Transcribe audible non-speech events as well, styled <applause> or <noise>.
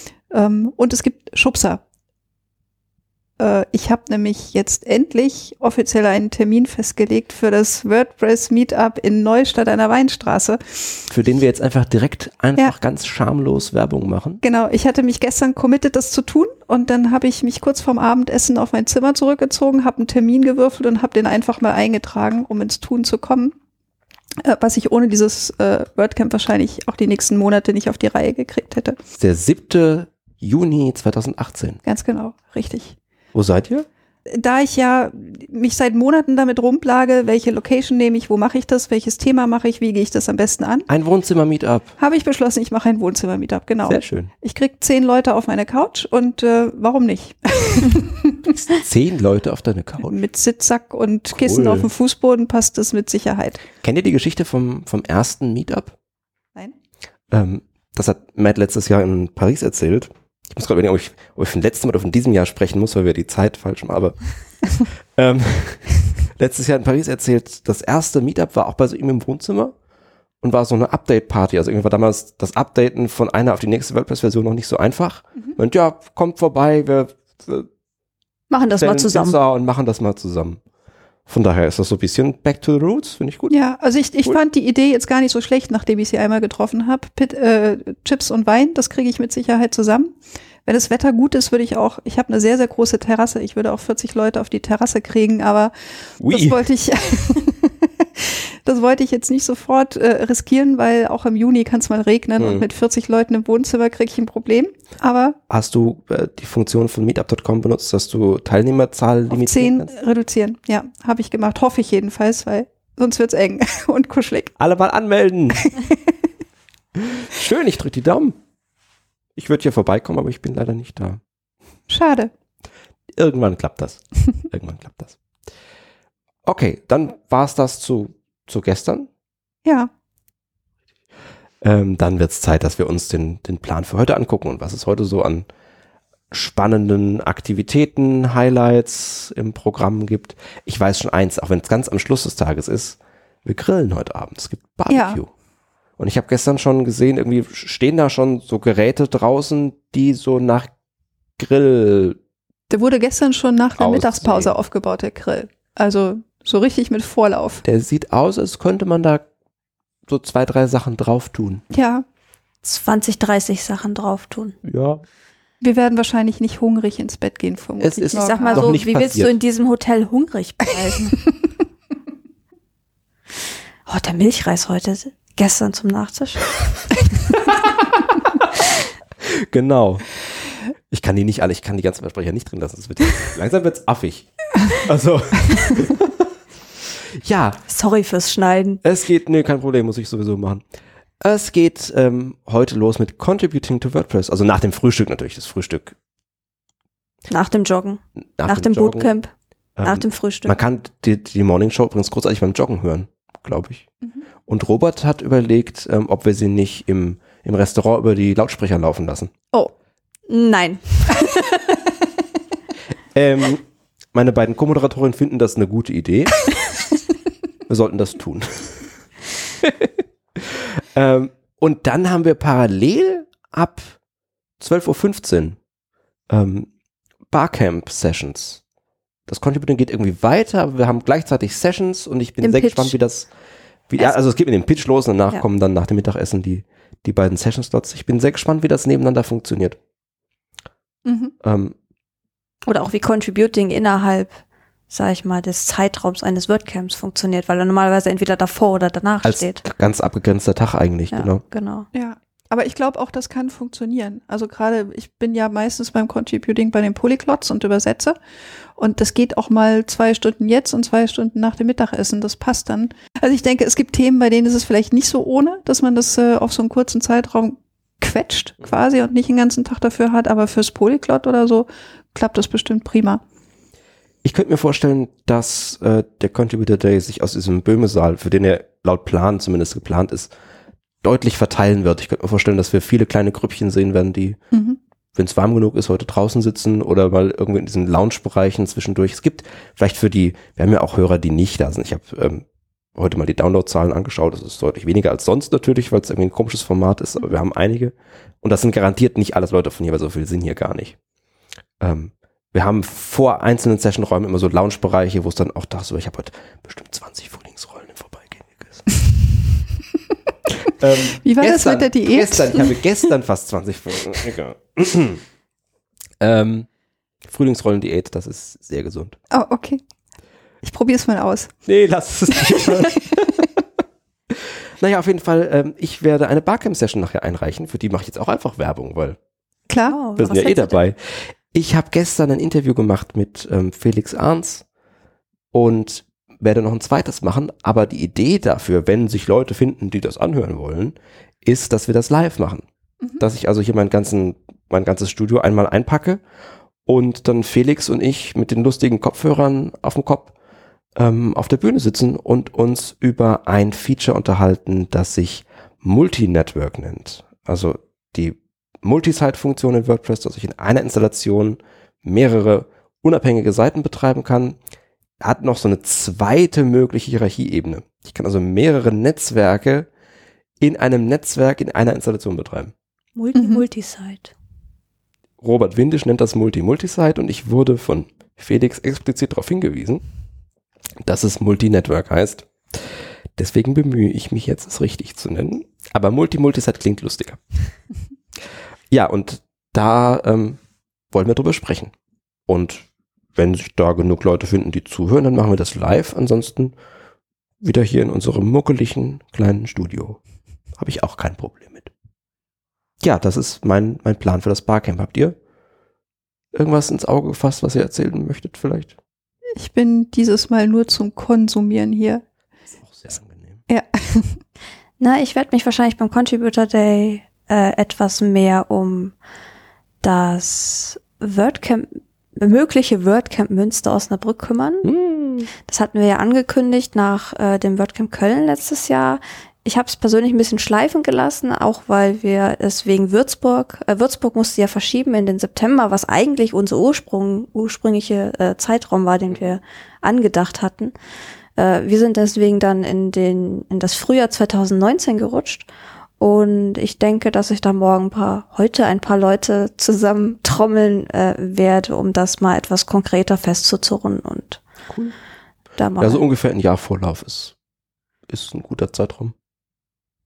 Ähm, und es gibt Schubser. Äh, ich habe nämlich jetzt endlich offiziell einen Termin festgelegt für das WordPress Meetup in Neustadt an der Weinstraße. Für den wir jetzt einfach direkt einfach ganz schamlos Werbung machen. Genau, ich hatte mich gestern committed, das zu tun und dann habe ich mich kurz vorm Abendessen auf mein Zimmer zurückgezogen, habe einen Termin gewürfelt und habe den einfach mal eingetragen, um ins Tun zu kommen. Äh, was ich ohne dieses äh, WordCamp wahrscheinlich auch die nächsten Monate nicht auf die Reihe gekriegt hätte. Der 7. Juni 2018. Ganz genau, richtig. Wo seid ihr? Da ich ja mich seit Monaten damit rumplage, welche Location nehme ich, wo mache ich das, welches Thema mache ich, wie gehe ich das am besten an, Ein Wohnzimmer-Meetup. habe ich beschlossen, ich mache ein Wohnzimmer-Meetup, genau. Sehr schön. Ich krieg zehn Leute auf meine Couch und äh, warum nicht? <laughs> Zehn Leute auf deine Couch. Mit Sitzsack und Cool. Kissen auf dem Fußboden passt es mit Sicherheit. Kennt ihr die Geschichte vom, vom ersten Meetup? Nein? Ähm, das hat Matt letztes Jahr in Paris erzählt. Ich muss gerade überlegen, ob ich, ob ich von letztem oder von diesem Jahr sprechen muss, weil wir die Zeit falsch haben. Aber <laughs> ähm, letztes Jahr in Paris erzählt, das erste Meetup war auch bei so ihm im Wohnzimmer und war so eine Update-Party. Also irgendwie war damals das Updaten von einer auf die nächste WordPress-Version noch nicht so einfach. Und ja, kommt vorbei, wir, wir Machen das mal zusammen. Pizza und machen das mal zusammen. Von daher ist das so ein bisschen back to the roots, finde ich gut. Ja, also ich, ich Cool. fand die Idee jetzt gar nicht so schlecht, nachdem ich sie einmal getroffen habe. Äh, Chips und Wein, das kriege ich mit Sicherheit zusammen. Wenn das Wetter gut ist, würde ich auch, ich habe eine sehr, sehr große Terrasse, ich würde auch 40 Leute auf die Terrasse kriegen, aber das Ui. wollte ich, <laughs> das wollte ich jetzt nicht sofort äh, riskieren, weil auch im Juni kann es mal regnen Hm. und mit 40 Leuten im Wohnzimmer kriege ich ein Problem. Aber Hast du äh, die Funktion von Meetup.com benutzt, dass du Teilnehmerzahl 10 kannst? reduzieren. Ja, habe ich gemacht, hoffe ich jedenfalls, weil sonst wird's eng <laughs> und kuschelig. Alle mal anmelden. Schön, ich drücke die Daumen. Ich würde hier vorbeikommen, aber ich bin leider nicht da. Schade. Irgendwann klappt das. <laughs> Irgendwann klappt das. Okay, dann war es das zu, zu gestern. Ja, Ähm, dann wird es Zeit, dass wir uns den, den Plan für heute angucken und was es heute so an spannenden Aktivitäten, Highlights im Programm gibt. Ich weiß schon eins, auch wenn es ganz am Schluss des Tages ist, wir grillen heute Abend. Es gibt Barbecue. Und ich habe gestern schon gesehen, irgendwie stehen da schon so Geräte draußen, die so nach Grill. Der wurde gestern schon nach der Aussehen. Mittagspause aufgebaut, der Grill. Also so richtig mit Vorlauf. Der sieht aus, als könnte man da so zwei, drei Sachen drauf tun. Ja, 20, 30 Sachen drauf tun. Ja. wir werden wahrscheinlich nicht hungrig ins Bett gehen, vermutlich. Es ist- Ich sag mal so, wie willst du passiert. in diesem Hotel hungrig bleiben? <laughs> oh, der Milchreis heute, gestern zum Nachtisch. <laughs> Genau. Ich kann die nicht alle, ich kann die ganzen Versprecher nicht drin lassen. Das wird, langsam wird's affig. Also. <laughs> ja, Sorry fürs Schneiden. es geht, nee, kein Problem, muss ich sowieso machen. Es geht ähm, heute los mit Contributing to WordPress. Also nach dem Frühstück natürlich, das Frühstück. Nach dem Joggen, nach, dem Joggen. Bootcamp, Ähm, nach dem Frühstück. Man kann die, die Morning Show übrigens großartig beim Joggen hören. glaube ich. Mhm. Und Robert hat überlegt, ähm, ob wir sie nicht im, im Restaurant über die Lautsprecher laufen lassen. Oh, Nein. <laughs> Ähm, meine beiden Co-Moderatorinnen finden das eine gute Idee. <laughs> wir sollten das tun. <laughs> ähm, und dann haben wir parallel ab 12.15 Uhr ähm, Barcamp-Sessions. Das Contributing geht irgendwie weiter, aber wir haben gleichzeitig Sessions und ich bin Im sehr Pitch. gespannt, wie das. Wie, ja, also es geht mit dem Pitch los und danach Ja. kommen dann nach dem Mittagessen die, die beiden Session-Slots. Ich bin sehr gespannt, wie das nebeneinander funktioniert. mhm. Ähm, Oder auch wie Contributing innerhalb, sag ich mal, des Zeitraums eines WordCamps funktioniert, weil er normalerweise entweder davor oder danach als steht. ganz abgegrenzter Tag eigentlich, Ja, genau. genau. Ja, aber ich glaube auch, das kann funktionieren. Also gerade, ich bin ja meistens beim Contributing bei den Polyglots und übersetze. Und das geht auch mal zwei Stunden jetzt und zwei Stunden nach dem Mittagessen. Das passt dann. Also ich denke, es gibt Themen, bei denen ist es vielleicht nicht so ohne, dass man das äh, auf so einen kurzen Zeitraum quetscht quasi und nicht den ganzen Tag dafür hat. Aber fürs Polyglot oder so klappt das bestimmt prima. Ich könnte mir vorstellen, dass äh, der Contributor Day sich aus diesem Böhme-Saal, für den er laut Plan zumindest geplant ist, deutlich verteilen wird. Ich könnte mir vorstellen, dass wir viele kleine Grüppchen sehen werden, die, Mhm. wenn es warm genug ist, heute draußen sitzen oder mal irgendwie in diesen Lounge-Bereichen zwischendurch. Es gibt vielleicht für die, wir haben ja auch Hörer, die nicht da sind. Ich habe ähm, heute mal die Downloadzahlen angeschaut. Das ist deutlich weniger als sonst natürlich, weil es irgendwie ein komisches Format ist, aber wir haben einige. Und das sind garantiert nicht alles Leute von hier, weil so viel sind hier gar nicht. Ähm, wir haben vor einzelnen Sessionräumen immer so Lounge-Bereiche, wo es dann auch da so, ich habe heute bestimmt 20 Frühlingsrollen im Vorbeigehen gegessen. <laughs> ähm, Wie war das mit der Diät? Gestern, ich habe gestern fast 20 Folgen. Egal. <clears throat> ähm, Frühlingsrollen-Diät, das ist sehr gesund. Oh, okay. Ich probiere es mal aus. Nee, lass es nicht. <laughs> naja, auf jeden Fall, ähm, ich werde eine Barcamp-Session nachher einreichen. Für die mache ich jetzt auch einfach Werbung, weil Klar. Oh, wir sind ja eh dabei. Ich habe gestern ein Interview gemacht mit ähm, Felix Arns und werde noch ein zweites machen. Aber die Idee dafür, wenn sich Leute finden, die das anhören wollen, ist, dass wir das live machen. Mhm. Dass ich also hier mein, ganzen, mein ganzes Studio einmal einpacke und dann Felix und ich mit den lustigen Kopfhörern auf dem Kopf ähm, auf der Bühne sitzen und uns über ein Feature unterhalten, das sich Multi-Network nennt. Also die Multisite-Funktion in WordPress, dass ich in einer Installation mehrere unabhängige Seiten betreiben kann, hat noch so eine zweite mögliche Hierarchieebene. Ich kann also mehrere Netzwerke in einem Netzwerk in einer Installation betreiben. Multi Mhm. Multisite. Robert Windisch nennt das Multi-Multisite und ich wurde von Felix explizit darauf hingewiesen, dass es Multi-Network heißt. Deswegen bemühe ich mich jetzt, es richtig zu nennen. Aber Multi-Multisite klingt lustiger. <laughs> ja, und da ähm, wollen wir drüber sprechen. Und wenn sich da genug Leute finden, die zuhören, dann machen wir das live. Ansonsten wieder hier in unserem muckeligen kleinen Studio. Habe ich auch kein Problem mit. Ja, das ist mein, mein Plan für das Barcamp. Habt ihr irgendwas ins Auge gefasst, was ihr erzählen möchtet vielleicht? Ich bin dieses Mal nur zum Konsumieren hier. Auch sehr angenehm. Ja. <laughs> Na, ich werde mich wahrscheinlich beim Contributor Day äh, etwas mehr um das WordCamp, mögliche WordCamp Münster Osnabrück kümmern. Hm. Das hatten wir ja angekündigt nach äh, dem WordCamp Köln letztes Jahr. Ich habe es persönlich ein bisschen schleifen gelassen, auch weil wir es wegen Würzburg, äh, Würzburg musste ja verschieben in den September, was eigentlich unser Ursprung, ursprüngliche äh, Zeitraum war, den wir angedacht hatten. Äh, wir sind deswegen dann in den in das Frühjahr 2019 gerutscht und ich denke, dass ich da morgen ein paar, heute ein paar Leute zusammen trommeln äh, werde, um das mal etwas konkreter festzuzurren und Cool. da mal. Ja, so ungefähr ein Jahr Vorlauf ist, ist ein guter Zeitraum.